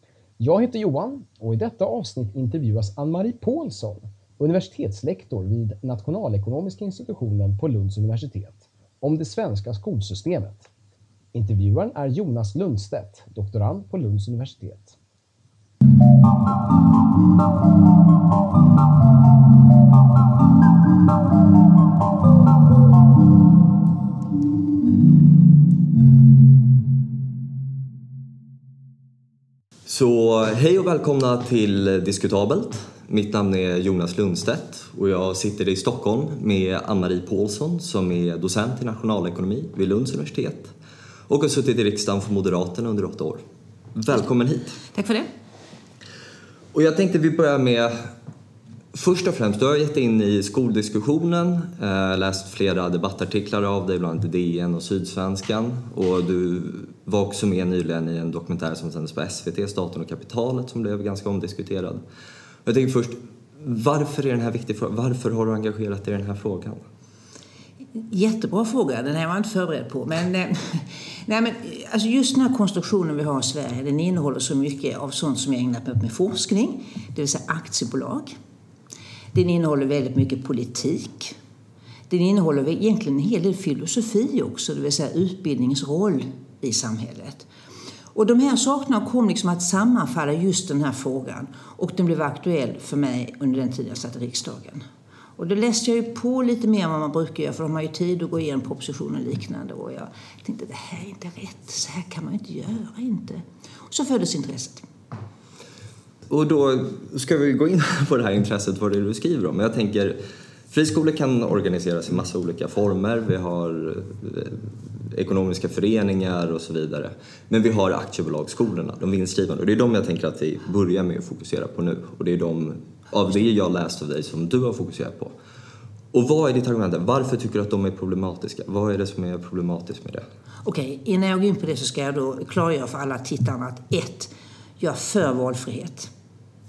Jag heter Johan och i detta avsnitt intervjuas Ann-Marie Paulsson, universitetslektor vid Nationalekonomiska institutionen på Lunds universitet, om det svenska skolsystemet. Intervjuaren är Jonas Lundstedt, doktorand på Lunds universitet. Så hej och välkomna till Diskutabelt. Mitt namn är Jonas Lundstedt och jag sitter i Stockholm med Ann-Marie Paulsson som är docent i nationalekonomi vid Lunds universitet och har suttit i riksdagen för Moderaterna under åtta år. Välkommen hit! Tack för det. Och jag tänkte vi börjar med Först och främst, du har gett in i skoldiskussionen, eh, läst flera debattartiklar av dig, bland annat i DN och Sydsvenskan. Och du var också med nyligen i en dokumentär som sändes på SVT, Staten och kapitalet, som blev ganska omdiskuterad. Jag tänker först, varför är den här viktig Varför har du engagerat dig i den här frågan? Jättebra fråga, den här var jag inte förberedd på. Men, eh, nej, men, alltså just den här konstruktionen vi har i Sverige, den innehåller så mycket av sånt som jag ägnat mig åt med forskning, det vill säga aktiebolag den innehåller väldigt mycket politik. Den innehåller egentligen en hel del filosofi också, det vill säga utbildningens roll i samhället. Och de här sakerna kom liksom att sammanfalla just den här frågan och den blev aktuell för mig under den tiden jag satt i riksdagen. Och då läste jag ju på lite mer än vad man brukar göra för de har ju tid att gå igenom propositioner och liknande och jag tänkte det här är inte rätt, så här kan man inte göra inte. Och så föddes intresset. Och då ska vi gå in på det här intresset, vad det är du skriver om. Jag tänker, friskolor kan organiseras i massa olika former. Vi har eh, ekonomiska föreningar och så vidare. Men vi har aktiebolagsskolorna, de vinstdrivande. Och det är de jag tänker att vi börjar med att fokusera på nu. Och det är de, av det jag läst av dig, som du har fokuserat på. Och vad är ditt argument? Varför tycker du att de är problematiska? Vad är det som är problematiskt med det? Okej, okay, innan jag går in på det så ska jag då klargöra för alla tittarna att ett, jag är för valfrihet.